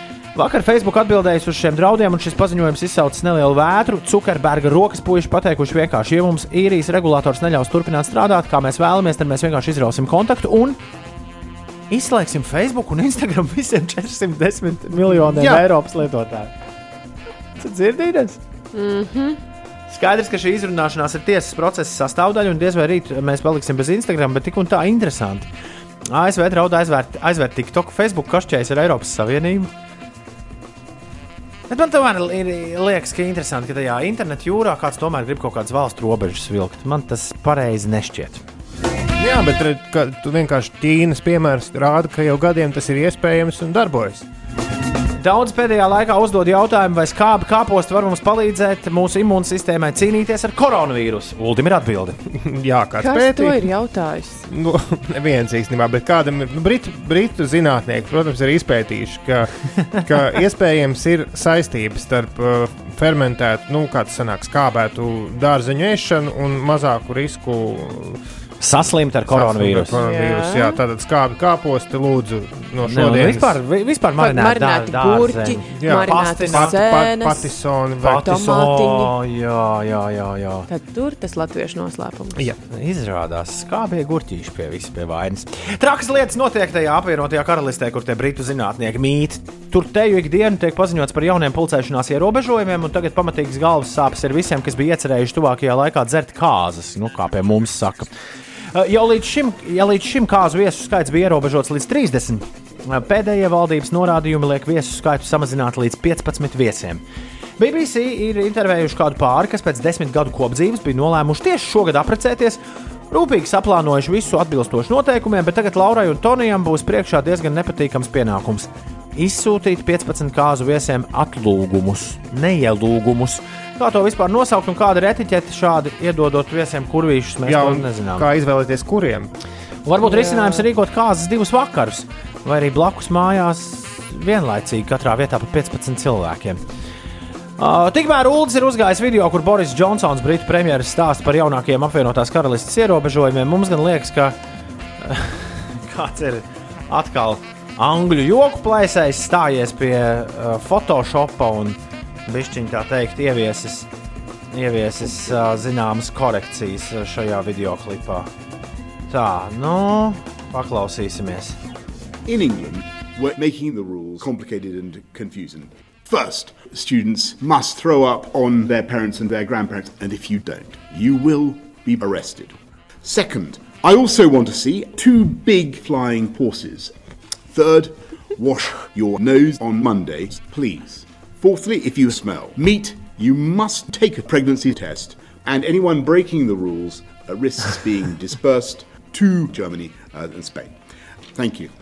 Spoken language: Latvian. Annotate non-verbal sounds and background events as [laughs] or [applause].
Vakar Facebook atbildējis uz šiem draudiem, un šis paziņojums izsaucis nelielu vētru. Zukerberga rokas puiši pateikuši vienkārši, ja mums īrijas regulators neļaus turpināt strādāt, kā mēs vēlamies, tad mēs vienkārši izrausim kontaktu un izslēgsim Facebook un Instagram [laughs] visiem 410 miljoniem Jā. Eiropas lietotāju. Tas dzirdīties? Mm -hmm. Skaidrs, ka šī izrunāšanās ir tiesas procesa sastāvdaļa, un diez vai rīt mēs paliksim bez Instagram, bet tik un tā interesanti. ASV draud aizvērt, aizvērt TikTok, Facebook kašķējas ar Eiropas Savienību. Bet man tomēr ir, liekas, ka interesanti, ka tajā internetā jūrā kāds tomēr grib kaut kādas valstu robežas vilkt. Man tas pareizi nešķiet. Jā, bet re, ka tu vienkārši Ķīnas piemērs rāda, ka jau gadiem tas ir iespējams un darbojas. Daudz pēdējā laikā uzdod jautājumu, vai skābi kāposti var mums palīdzēt mūsu imūnsistēmai cīnīties ar koronavīrusu. Uldim ir atbilde. [laughs] Jā, kāds Kas to pētījums? ir jautājis? Nu, [laughs] neviens īstenībā, bet kādam ir nu, britu, britu zinātnieki, protams, ir izpētījuši, ka, [laughs] ka iespējams ir saistības starp uh, fermentētu, nu, kāds sanāk, skābētu dārzeņu ēšanu un mazāku risku Saslimt ar koronavīrusu. koronavīrusu jā. jā, tātad skābi kāposti lūdzu no šodienas. vispār, vi- vispār dā- gurķi, dārzeņi. Jā, pasti- pat- pat- sēnes. patisoni tomātiņi. Jā, jā, jā, jā. Tad tur tas latviešu noslēpums. Jā, izrādās, kā bija gurķīši pie visas pie vainas. Trakas lietas notiek tajā apvienotajā karalistē, kur tie britu zinātnieki mīt. Tur teju ikdienu tiek paziņots par jauniem pulcēšanās ierobežojumiem, un tagad pamatīgas galvas sāpes ir visiem, kas bija iecerējuši tuvākajā laikā dzert kāzas, nu, kā pie mums saka. Uh, Jau līdz šim, ja līdz šim kāzu viesu skaits bija ierobežots līdz 30, uh, pēdējie valdības norādījumi liek viesu skaitu samazināt līdz 15 viesiem. BBC ir intervējuši kādu pāri, kas pēc desmit gadu kopdzīves bija nolēmuši tieši šogad apprecēties. Rūpīgi saplānojuši visu atbilstoši noteikumiem, bet tagad Laurai un Tonijam būs priekšā diezgan nepatīkams pienākums. Izsūtīt 15 kāzu viesiem atlūgumus, neielūgumus. Kā to vispār nosaukt un kāda ir etiķete šādi iedodot viesiem kurvīšus, mēs Jā, nezinām. kā izvēlēties kuriem? Varbūt Jā. risinājums ir rīkot kāzas divus vakarus, vai arī blakus mājās vienlaicīgi katrā vietā par 15 cilvēkiem. Uh, tikmēr Ulas ir uzgājis video, kur Boris Džonsons, Britu premjerministrs, stāsta par jaunākajiem apvienotās karalistes ierobežojumiem. Mums gan liekas, ka [laughs] kāds ir atkal angļu joku plēsējs stājies pie uh, Photoshopa un bišķiņā tā teikt ieviesis, ieviesis uh, zināmas korekcijas uh, šajā video klipā. Tā, nu, paklausīsimies. In England, we're making the rules complicated and confusing. First, students must throw up on their parents and their grandparents, and if you don't, you will be arrested. Second, I also want to see two big flying horses. Third, wash your nose on Mondays, please. Fourthly, if you smell meat, you must take a pregnancy test, and anyone breaking the rules risks being [laughs] dispersed to Germany uh, and Spain. Thank you.